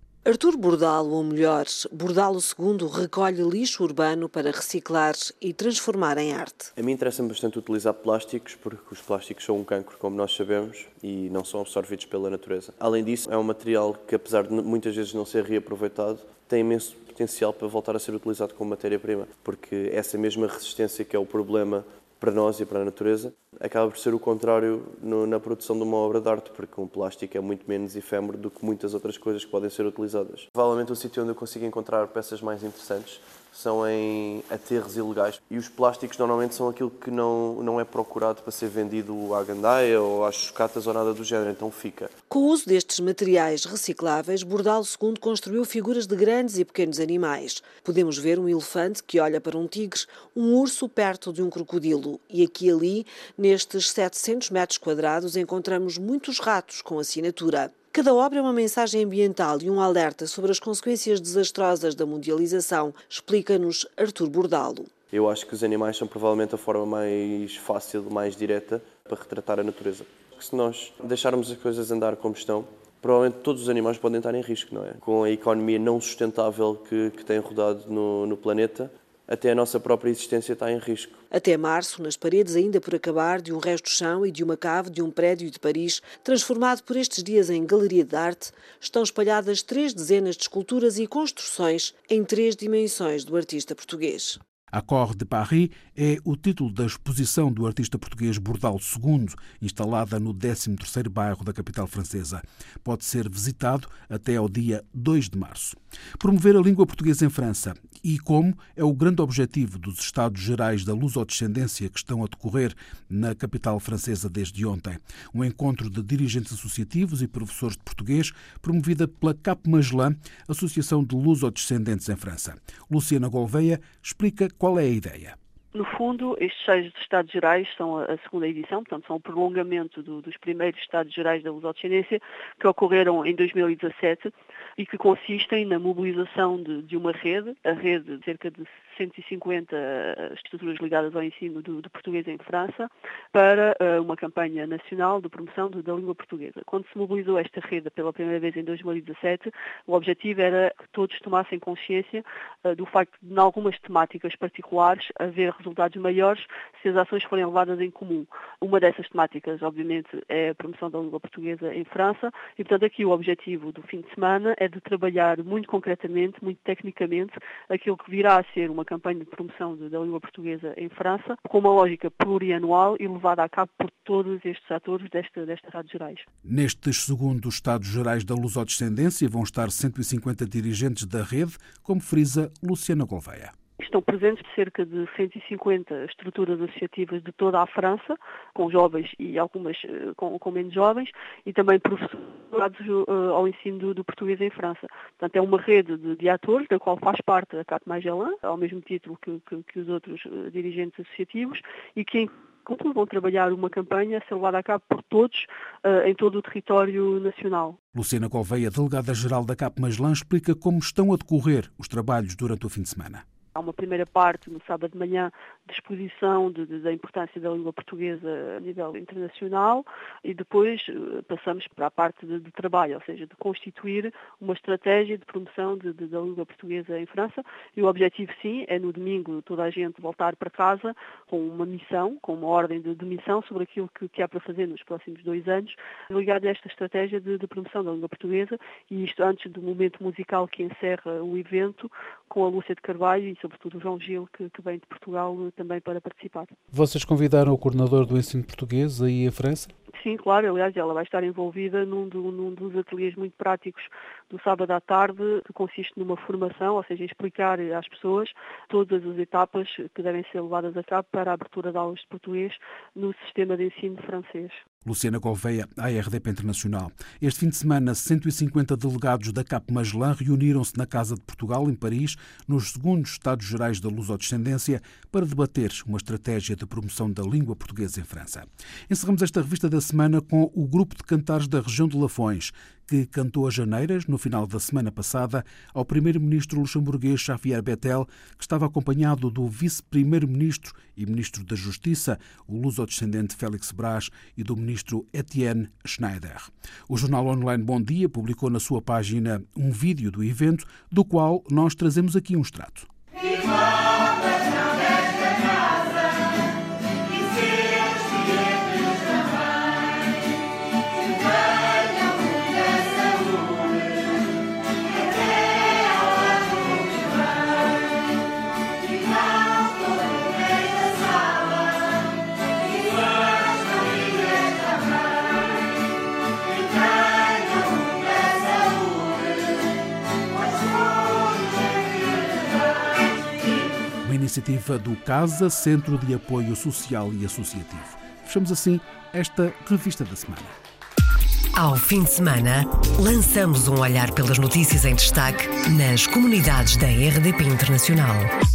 Artur Bordalo, ou melhor, Bordalo II, recolhe lixo urbano para reciclar e transformar em arte. A mim interessa-me bastante utilizar plásticos, porque os plásticos são um cancro, como nós sabemos, e não são absorvidos pela natureza. Além disso, é um material que, apesar de muitas vezes não ser reaproveitado, tem imenso potencial para voltar a ser utilizado como matéria-prima, porque essa mesma resistência que é o problema para nós e para a natureza, acaba por ser o contrário no, na produção de uma obra de arte, porque um plástico é muito menos efêmero do que muitas outras coisas que podem ser utilizadas. Provavelmente o sítio onde eu consigo encontrar peças mais interessantes são em aterros ilegais. E os plásticos normalmente são aquilo que não, não é procurado para ser vendido à gandaia ou às chocatas ou nada do género, então fica. Com o uso destes materiais recicláveis, Bordal II construiu figuras de grandes e pequenos animais. Podemos ver um elefante que olha para um tigre, um urso perto de um crocodilo e aqui e ali, nestes 700 metros quadrados, encontramos muitos ratos com assinatura. Cada obra é uma mensagem ambiental e um alerta sobre as consequências desastrosas da mundialização, explica-nos Artur Bordalo. Eu acho que os animais são provavelmente a forma mais fácil, mais direta para retratar a natureza. Porque se nós deixarmos as coisas andar como estão, provavelmente todos os animais podem estar em risco, não é? Com a economia não sustentável que, que tem rodado no, no planeta, até a nossa própria existência está em risco. Até março, nas paredes ainda por acabar de um resto de chão e de uma cave de um prédio de Paris, transformado por estes dias em galeria de arte, estão espalhadas três dezenas de esculturas e construções em três dimensões do artista português. Accord de Paris é o título da exposição do artista português Bordal II, instalada no 13º bairro da capital francesa. Pode ser visitado até ao dia 2 de março. Promover a língua portuguesa em França e como é o grande objetivo dos Estados Gerais da Lusodescendência que estão a decorrer na capital francesa desde ontem. Um encontro de dirigentes associativos e professores de português promovida pela Cap Magellan, Associação de Lusodescendentes em França. Luciana Gouveia explica qual é a ideia? No fundo, estes seis Estados Gerais são a segunda edição, portanto, são o prolongamento do, dos primeiros Estados Gerais da Lusodescendência que ocorreram em 2017 e que consistem na mobilização de, de uma rede, a rede de cerca de 150 estruturas ligadas ao ensino do, do português em França, para uh, uma campanha nacional de promoção de, da língua portuguesa. Quando se mobilizou esta rede pela primeira vez em 2017, o objetivo era que todos tomassem consciência uh, do facto de, em algumas temáticas particulares, haver resultados maiores se as ações forem levadas em comum. Uma dessas temáticas, obviamente, é a promoção da língua portuguesa em França e, portanto, aqui o objetivo do fim de semana é de trabalhar muito concretamente, muito tecnicamente, aquilo que virá a ser uma campanha de promoção da língua portuguesa em França, com uma lógica plurianual e levada a cabo por todos estes atores desta, desta Rádio Gerais. Nestes segundos Estados Gerais da Lusodescendência vão estar 150 dirigentes da rede, como frisa Luciana Gouveia. Estão presentes cerca de 150 estruturas associativas de toda a França, com jovens e algumas eh, com, com menos jovens, e também professores uh, ao ensino do, do, português em França. Portanto, é uma rede de, de, atores, da qual faz parte a Cat Magellan, ao mesmo título que, que, que os outros uh, dirigentes associativos, e que vão trabalhar uma campanha a ser levada a cabo por todos em todo o território nacional. Luciana Colveia, delegada-geral da CAP explica como estão a decorrer os trabalhos durante o fim de semana. Há uma primeira parte no sábado de manhã de exposição de, de, da importância da língua portuguesa a nível internacional e depois uh, passamos para a parte de, de, trabalho, ou seja, de constituir uma estratégia de promoção da língua portuguesa em França. E o objetivo sim é no domingo toda a gente voltar para casa com uma missão, com uma ordem de, missão sobre aquilo que, que, há para fazer nos próximos dois anos ligado a esta estratégia de, promoção da língua portuguesa. E isto antes do momento musical que encerra o evento com a Lúcia de Carvalho sobretudo o João Gil que, que vem de Portugal também para participar. Vocês convidaram o coordenador do ensino português aí em França? Sim, claro. Aliás, ela vai estar envolvida num, do, num dos ateliês muito práticos do sábado à tarde, que consiste numa formação, ou seja, explicar às pessoas todas as etapas que devem ser levadas a cabo para a abertura de aulas de português no sistema de ensino francês. Luciana Gouveia, à RDP Internacional. Este fim de semana, 150 delegados da CAP Magellan reuniram-se na Casa de Portugal, em Paris, nos segundos Estados Gerais da Lusodescendência, para debater uma estratégia de promoção da língua portuguesa em França. Encerramos esta revista da semana com o grupo de cantares da região de Lafões, que cantou as janeiras no final da semana passada ao primeiro-ministro luxemburguês Xavier Bettel, que estava acompanhado do vice-primeiro-ministro e ministro da Justiça, o luso-descendente Félix Brás, e do ministro Etienne Schneider. O jornal online Bom Dia publicou na sua página um vídeo do evento, do qual nós trazemos aqui um extrato. Iniciativa do CASA, Centro de Apoio Social e Associativo. Fechamos assim esta revista da semana. Ao fim de semana, lançamos um olhar pelas notícias em destaque nas comunidades da RDP Internacional.